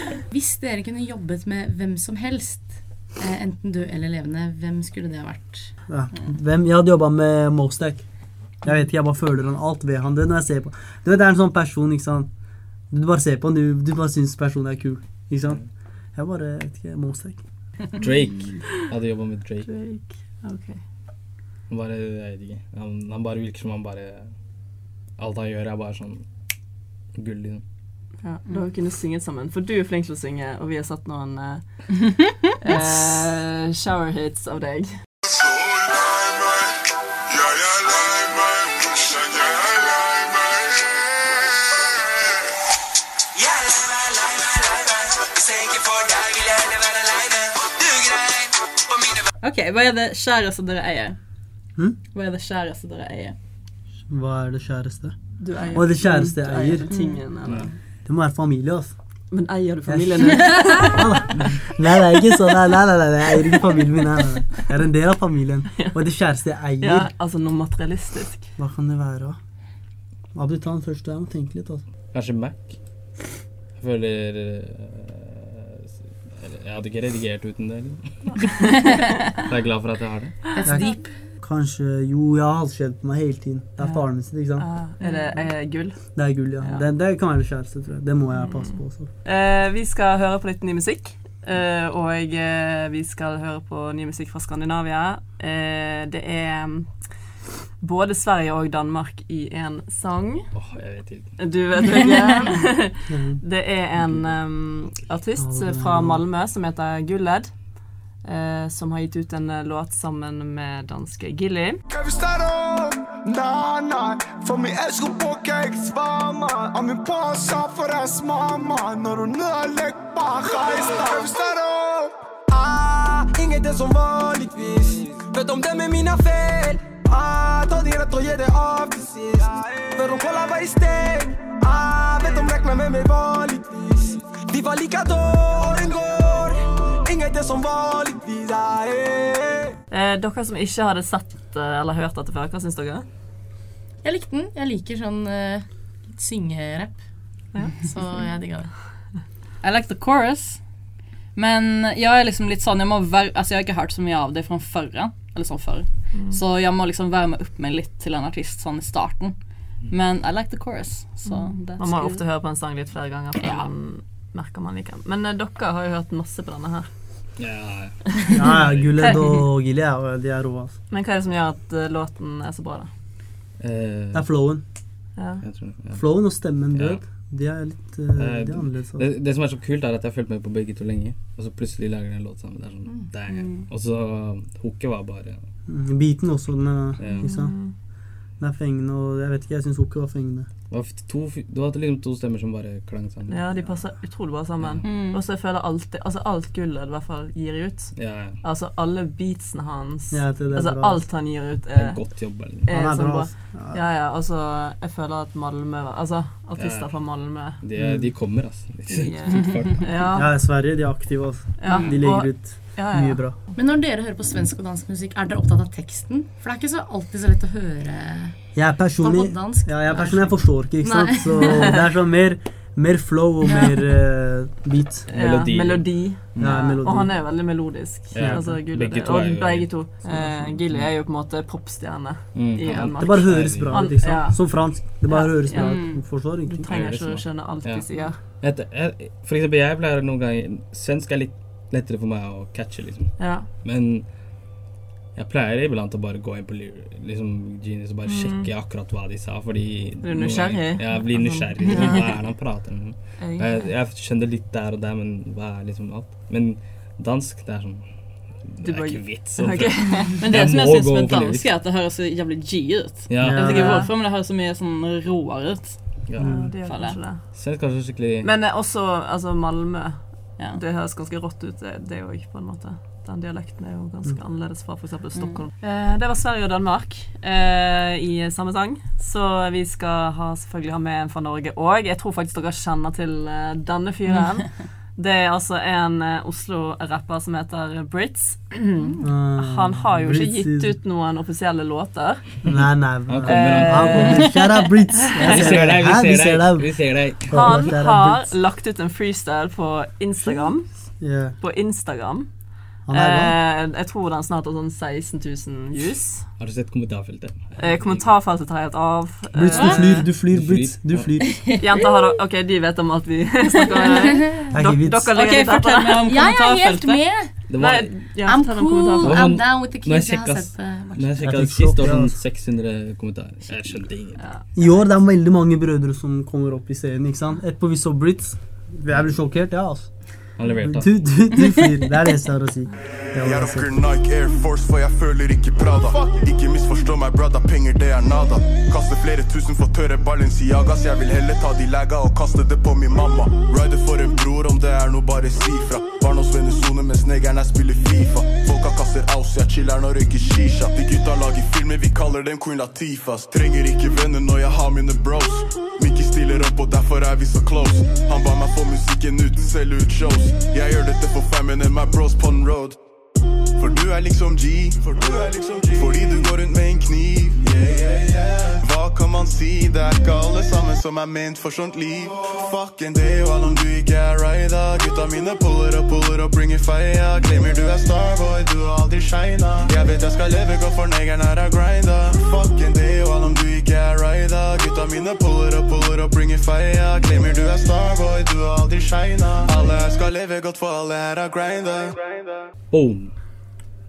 Hvis dere kunne jobbet med hvem som helst, eh, enten død eller levende, hvem skulle det ha vært? Ja. Hvem? Jeg hadde jobba med Mostek. Jeg vet ikke, jeg bare føler han alt ved han. Det når jeg ser på Du vet, Det er en sånn person, ikke sant. Du bare ser på han, du, du bare syns personen er kul. Ikke sant? Jeg bare jeg vet ikke, Mostek. Drake. Jeg hadde jobba med Drake. Drake. Ok. Han bare, jeg vet ikke. Han, han bare virker som han bare Alt han gjør, er bare sånn gull, liksom. Ja, da kunne synget sammen. For du er flink til å synge, og vi har satt noen uh, uh, shower hits av deg. Ok, hva er det kjæreste dere eier? Hm? Hva er det kjæreste dere eier? Hva er det kjæreste? Du eier Og det kjæreste jeg eier. tingen, eller? Det må være familie, altså. Men eier du familien din? Nei, det er ikke sånn. Nei, nei, nei, nei, jeg eier ikke familien min. Nei, nei. Jeg er en del av familien. Og det kjæreste jeg eier, Ja, altså noe materialistisk. hva kan det være? Abdi, ta den først. Jeg må tenke litt. altså. Kanskje Mac. Jeg føler eh, Jeg hadde ikke redigert uten det. Liksom. Så jeg er glad for at jeg har det. That's deep. Kanskje Jo, jeg har halskjede på meg hele tiden. Det er faren min sitt, ikke sant. Ah, er det eh, gull? Det er gull, ja. Ja. Det, det kan være kjæreste, tror jeg. Det må jeg passe på også. Eh, vi skal høre på litt ny musikk. eh, og eh, vi skal høre på ny musikk fra Skandinavia. Eh, det er både Sverige og Danmark i en sang. Åh, jeg vet ikke. Du vet ikke? det er en um, artist fra Malmö som heter Gulled. Uh, som har gitt ut en uh, låt sammen med danske Gilly. Er? Ah, inget er som vanligvis. Vet om det med mine fel. Ah, ta de rett og gi det av til sist. For hun holder meg i sted. Ah, vet om regner med meg vanligvis. Vi var like da åren går. Inget er som vanligvis. Ah, eh. Eh, dere som ikke hadde sett eh, eller hørt dette før, hva syns dere? Jeg likte den. Jeg liker sånn uh, syngerapp. Ja. Så jeg digga det. I like the chorus. Men jeg er liksom litt sånn, jeg må være, altså jeg har ikke hørt så mye av det fra før. Eller sånn før. Så jeg må liksom varme opp meg litt til en artist sånn i starten. Men I like the chorus. So that's Man må good. ofte høre på en sang litt flere ganger før Ja. man merker man liker den. Men uh, dere har jo hørt masse på denne her. Ja, ja. Ja, og er, de er rå, altså. Men hva er det som gjør at uh, låten er så bra, da? Uh, Det er flowen. Ja. tror. Ja. Flowen og stemmen, død. Ja. De er litt uh, De er annerledes. Det, altså. det som er så kult, er at jeg har fulgt med på begge to lenge, og så plutselig lager de en låt sammen. Det er sånn, mm. Og så hooket var bare Mm, Beaten også, den er, Ja. liksom, den er fengende, og jeg vet ikke, jeg syns Hoke var fengende. det var to, Du hadde liksom to stemmer som bare klang sammen. Ja, de passer utrolig bra sammen. Mm. Og så jeg føler alltid Altså alt gullet i hvert fall gir ut. Ja, ja. Altså alle beatsene hans Ja, det, det Altså bra. alt han gir ut, er er, godt jobba. eller? er Han er sånn bra. Ja. Ja, ja, altså Jeg føler at Malmö Altså artister Ja. fra Malmö De, de kommer, altså. Ja. Ja, Sverige, de er aktive. Altså. ja. De legger og- ut ja, ja. mye bra. Men når dere hører på svensk og dansk musikk, er dere opptatt av teksten? For det er ikke så alltid så lett å høre Jeg er på personlig dansk. Ja, jeg er personlig, jeg forstår ikke, ikke sant? Så det er sånn mer, mer flow og mer uh, beat. Ja, Melodi. melodi. Ja, melodi. Og han er veldig melodisk. Ja, altså, Gulli, begge to og er begge to. Eh, Gilly er jo på en måte popstjerne Mm. i. Danmark. Det bare høres bra ut. Som fransk. Det bare Ja. høres bra. Du forstår Du trenger er ikke å skjønne alt Ja. de sier. For eksempel, jeg pleier noen ganger Svensk er litt lettere for meg å catche, liksom. Ja. Men jeg pleier iblant å bare gå inn på liksom, Genius og bare sjekke akkurat hva de sa, fordi Mm. Blir du nysgjerrig? Ja, jeg blir nysgjerrig. Liksom. Hva er det han prater om? Jeg, Jeg, skjønner litt der og der, men hva er liksom alt? Men dansk, det er sånn Det er ikke vits. Okay. Men det Jeg som jeg syns med dansk, er at det høres så jævlig G ut. Ja. Jeg vet ikke hvorfor, men det høres så mye sånn råere ut. ja. ja, det gjør kanskje det. Men eh, også altså Malmö. Ja. Det høres ganske rått ut, det, det òg, på en måte. Den dialekten er jo ganske annerledes fra f.eks. Stockholm. Eh, det var Sverige og Danmark eh, i samme sang, så vi skal ha, selvfølgelig ha med en fra Norge òg. Jeg tror faktisk dere kjenner til eh, denne fyren. Det er altså en eh, Oslo-rapper som heter Brits. Uh, Han har jo ikke gitt ut noen offisielle låter. Nei, nei. Han kommer, Han kommer. Brits. Vi ser deg, vi ser deg. Vi ser deg. Han har lagt ut en freestyle på Instagram. Yeah. På Instagram. Eh, jeg tror den snart har sånn 16 000 views. Har du sett kommentarfeltet? Eh, kommentarfeltet tar helt av. Du Eh, flyr, du flyr, Blitz. Du flyr. Jenter har Ok, de vet om at vi snakker. Det er Dere ikke vits. Ok, litt etter. om Jeg er helt med! Det var, Nei, ja, I'm cool. I'm down with the kids. Jeg har sett jeg sjekka sist, var det ja. sånn 600 kommentarer. Jeg skjønte ingenting. I år det er veldig mange brødre som kommer opp i serien. ikke sant? Etterpå vi så Brits. Jeg blir sjokkert, ja. altså. Han leverte. Du, du, du flyr. Det er det jeg har å si. Jeg altså. rocker Nike Air Force, for jeg føler ikke Prada. Ikke misforstå meg, brada, penger det er nada. Kaster flere tusen for tørre Balenciagas. Jeg vil heller ta de lega og kaste det på min mamma. Rider for en bror, om det er noe, bare si fra. Barn hos vennesone mens negerne spiller Fifa. Folka kaster aus, jeg chiller'n og røyker shisha. De gutta lager filmer, vi kaller dem Queen Latifas. Trenger ikke venner når jeg har mine bros. Mickey stiller opp, og derfor er vi så close. Han ba meg få musikken ut, selge ut shows. Jeg gjør dette for famine and my bros på road. For du er liksom G, for du er liksom G. fordi du går rundt med en kniv. Yeah, yeah, yeah. Hva kan man si? Det er ikke alle sammen som er ment for sånt liv. Fucking day, hva om du ikke er rida? Gutta mine puller og puller og bringer feia. Glemmer du er starboy, du har aldri shina. Jeg vet jeg skal leve godt, for negeren her er grinda. Fucking day, hva om du ikke er rida? Gutta mine puller og puller og bringer feia. Glemmer du er starboy, du har aldri shina. Alle her skal leve godt, for alle her er grinda. Boom!